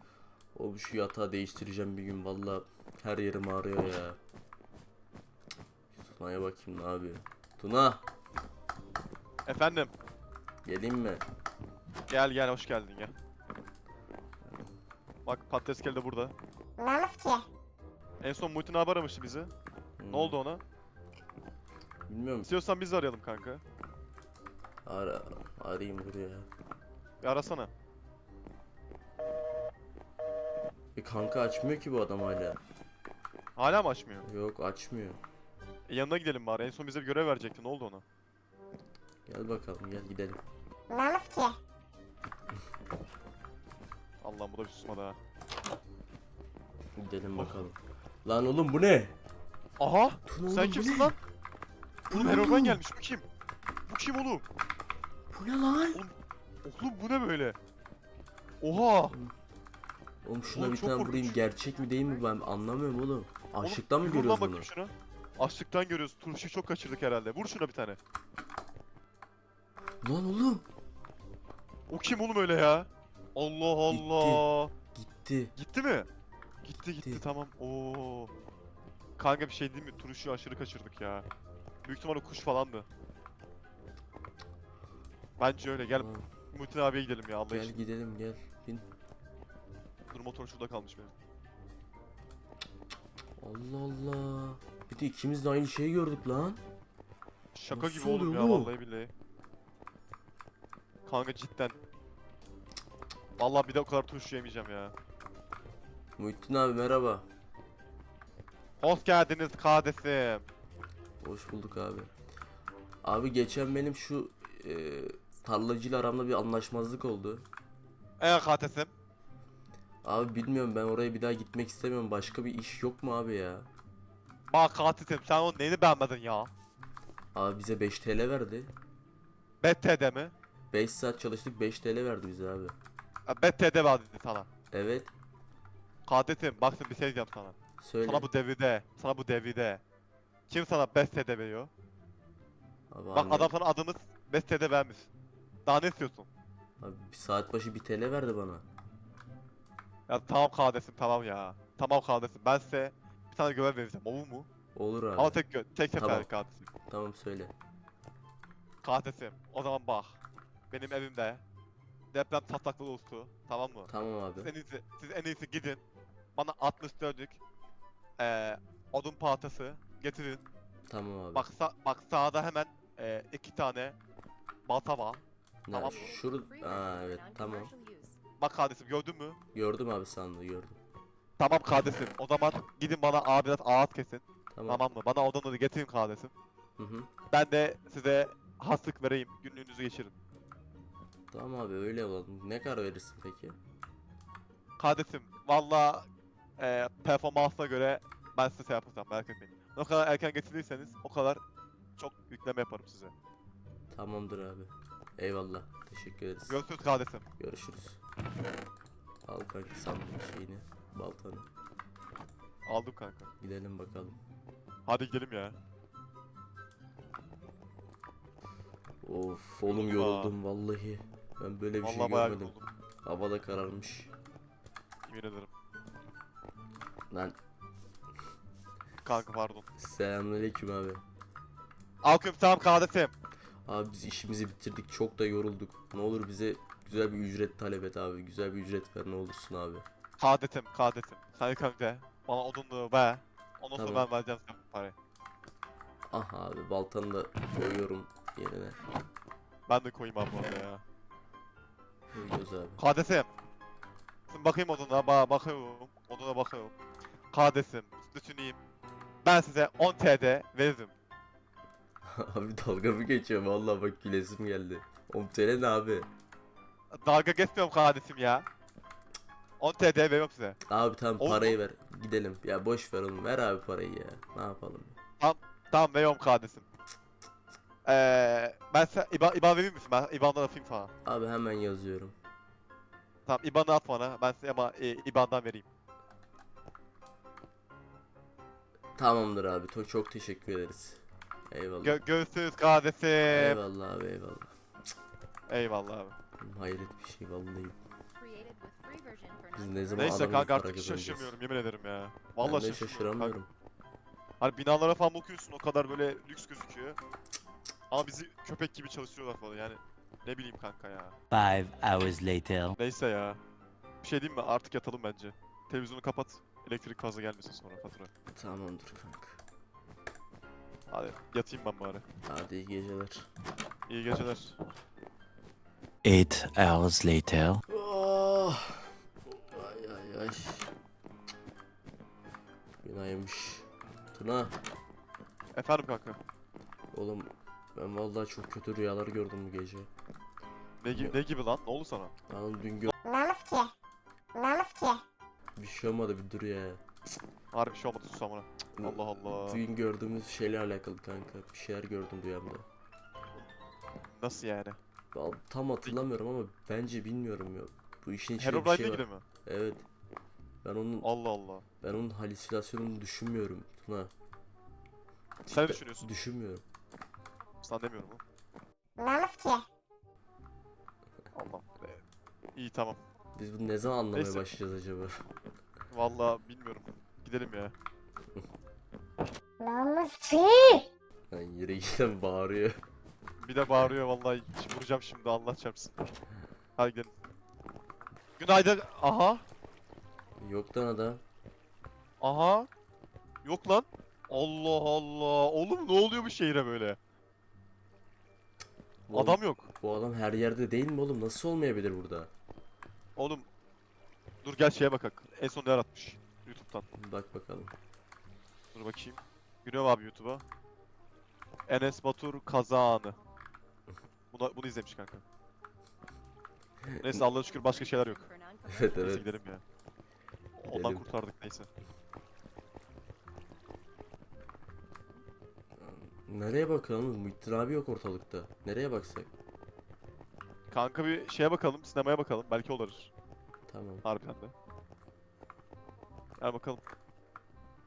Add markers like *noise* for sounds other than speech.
Oğlum şu yatağı değiştireceğim bir gün valla her yerim ağrıyor ya. Tuna'ya bakayım ne yapıyor. Tuna Efendim. geleyim mi? Gel gel hoş geldin gel. Bak patates de burada. Namus ki. En son Muhittin abi aramıştı bizi. Hmm, Ne oldu ona? Bilmiyorum. İstiyorsan biz de arayalım kanka. Ara, arayayım dur ya. Bir arasana. E kanka açmıyor ki bu adam hala. Hala mı açmıyor? Yok açmıyor. E, yanına gidelim bari. En son bize bir görev verecekti. Ne oldu ona? Gel bakalım gel gidelim. Namus ki. *laughs* Allah'ım bu da bir susmadı ha. Gidelim bakalım. Lan oğlum bu ne? Aha! Sen kimsin lan? Bu Oğlum ne Herobrine gelmiş. Bu kim? Bu kim oğlum? Bu ne lan? Oğlum bu ne böyle? Oha! Oğlum şuna Oğlum bir çok tane vurayım korkunç. gerçek mi değil mi ben anlamıyorum oğlum. Açlıktan mı görüyoruz lan bunu? bakayım şuna. Açlıktan görüyoruz. Turşuyu çok kaçırdık herhalde. Vur şuna bir tane. Lan oğlum O kim oğlum öyle ya? Allah Allah. gitti. Gitti mi? Gitti gitti Gitti. tamam. Oo. Kanka bir şey değil mi? Turşuyu aşırı kaçırdık ya. Büyük ihtimalle kuş falandı. Bence öyle. Gel Lan, Muhittin abiye gidelim ya Allah gel için. gidelim gel. Bin. Dur motor şurada kalmış benim. Allah Allah. Bir de ikimiz de aynı şeyi gördük lan. Şaka Nasıl gibi oğlum oluyor ya bu? vallahi billahi. Kanka cidden. Vallahi bir de o kadar turşu yemeyeceğim ya. Muhittin abi merhaba. Hoş geldiniz kardeşim. Hoş bulduk abi. Abi geçen benim şu e, tarlacıyla aramda bir anlaşmazlık oldu. Evet kardeşim. Abi bilmiyorum ben oraya bir daha gitmek istemiyorum. Başka bir iş yok mu abi ya? Bak kardeşim sen onun neyini beğenmedin ya? Abi bize 5 TL verdi. BT'de mi? 5 saat çalıştık 5 TL verdi bize abi. Ha, BT'de verdi sana. Evet. Kardeşim bak şimdi bir şey diyeceğim sana. Söyle. Sana bu devirde, sana bu devirde. Kim sana BT'de veriyor? Abi, Bak anne- adam sana adını BT'de vermiş. Daha ne istiyorsun? Abi bir saat başı 1 TL verdi bana. Ya tamam kardeşim tamam ya. Tamam kardeşim ben size bir tane görev vereceğim olur mu? Olur abi. Ama tek gö tek Tamam. sefer kardeşim. Tamam söyle. Kardeşim o zaman bak. Benim evimde deprem çatlakları oluştu. Tamam mı? Tamam Siz abi. en iyisi, siz en iyisi gidin. Bana 64'lük eee odun pahatası getirin. Tamam abi. Bak sa bak sağda hemen eee iki tane balta var. Tamam. şurada. Aa evet tamam. Bak kardeşim gördün mü? Gördüm abi sandığı gördüm. Tamam kardeşim. O zaman gidin bana abi biraz ağaç kesin. Tamam. Tamam mı? Bana odunları getirin kardeşim. Hı hı. Ben de size haslık vereyim. Günlüğünüzü geçirin. Tamam abi öyle olalım. Ne kadar verirsin peki? Kardeşim valla eee performansına göre ben size şey yapacağım merak etmeyin. Ne kadar erken getirirseniz o kadar çok yükleme yaparım size. Tamamdır abi. Eyvallah. Teşekkür ederiz. Görüşürüz kardeşim. Görüşürüz. Al kanka sandığın şeyini. Baltanı. Aldım kanka. Gidelim bakalım. Hadi gidelim ya. Of oğlum Yoruldum yoruldum vallahi. Ben böyle bir şey Vallahi bayağı görmedim. yoruldum. Hava da kararmış. Yemin ederim. Lan Kanka pardon. selamünaleyküm abi. Alkım tamam kardeşim. Abi biz işimizi bitirdik. Çok da yorulduk. Ne olur bize güzel bir ücret talep et abi. Güzel bir ücret ver ne olursun abi. Kardeşim kardeşim. Sen önce bana odunluğu ver. Ondan sonra Tamam. ben vereceğim sana parayı. Aha abi baltanı da koyuyorum yerine. Ben de koyayım abi orada ya. Koyuyoruz abi. Kardeşim. Şimdi bakayım oduna, ba bakıyorum. Oduna bakıyorum. Kardeşim, düşüneyim. Ben size 10 TD veririm. *laughs* abi dalga mı geçiyor? Vallahi bak gülesim geldi. 10 TL ne abi? Dalga geçmiyorum kardeşim ya. 10 TD veriyorum size. Abi tamam Oğlum- parayı ver. Gidelim. Ya boş ver oğlum. Ver abi parayı ya. Ne yapalım? Tamam veriyorum kardeşim. Eee ben size IBAN, IBAN verir misin? Ben IBAN'dan atayım sana. Abi hemen yazıyorum. Tamam IBAN'ı at bana. Ben size ama e, IBAN'dan vereyim. Tamamdır abi. To çok teşekkür ederiz. Eyvallah. Gö görüşürüz kardeşim. Eyvallah abi eyvallah. Eyvallah abi. Hayret bir şey vallahi. Biz ne zaman Neyse kanka artık hiç şaşırmıyorum yemin ederim ya. Ben Vallahi de şaşırmıyorum. şaşıramıyorum. kanka. Hani binalara falan bakıyorsun o kadar böyle lüks gözüküyor. Ama bizi köpek gibi çalıştırıyorlar falan yani. Ne bileyim kanka ya. Five hours later. Neyse ya. Bir şey diyeyim mi? Artık yatalım bence. Televizyonu kapat. Elektrik fazla gelmesin sonra fatura. Tamamdır kanka. Hadi yatayım ben bari. Hadi iyi geceler. İyi geceler. Eight hours later. Oh. Ay ay ay. Günaymış. Tuna. Efendim kanka. Oğlum ben vallahi çok kötü rüyalar gördüm bu gece. Ne, gi- ne gibi lan? Ne oldu sana? Lan dün gö Namus ki. Namus ki. bir şey olmadı bir dur ya. Harbi bir şey olmadı sus amına. Allah Allah. Dün gördüğümüz şeyle alakalı kanka. Bir şeyler gördüm rüyamda. Nasıl yani? Vallahi tam hatırlamıyorum ama bence bilmiyorum ya. Bu işin içinde bir Herobrine'le şey var. ilgili mi? Evet. Ben onun Allah Allah. ben onun halüsinasyonunu düşünmüyorum Tuna. Sen Cidden düşünüyorsun? Düşünmüyorum. Sana demiyorum mu? Namus ki. Allah. Ee, İyi tamam. Biz bunu ne zaman anlamaya Neyse. başlayacağız acaba? Vallahi bilmiyorum. Gidelim ya. Namus ki. Yani yere giden bağırıyor. Bir de bağırıyor vallahi. Şimdi vuracağım şimdi Allah çarpsın. Hadi gidelim. Günaydın. Aha. Yok lan adam. Aha. Yok lan. Allah Allah. Oğlum ne oluyor bu şehire böyle? Bu Adam yok. Bu adam her yerde değil mi oğlum? Nasıl olmayabilir burada? Oğlum. Dur gel şeye bakak. En son ne aratmış? YouTube'dan. Bak bakalım. Dur bakayım. Güney abi YouTube'a. Enes Batur kaza anı. Bunu, bunu izlemiş kanka. Neyse Allah'a şükür başka şeyler yok. *laughs* non- Evet Neyse evet. gidelim ya. Ondan Gidelim. kurtardık neyse. Nereye bakalım? Muhittin abi yok ortalıkta. Nereye baksak? Kanka bir şeye bakalım, sinemaya bakalım. Belki olur. Tamam. Harbiden de. Gel bakalım.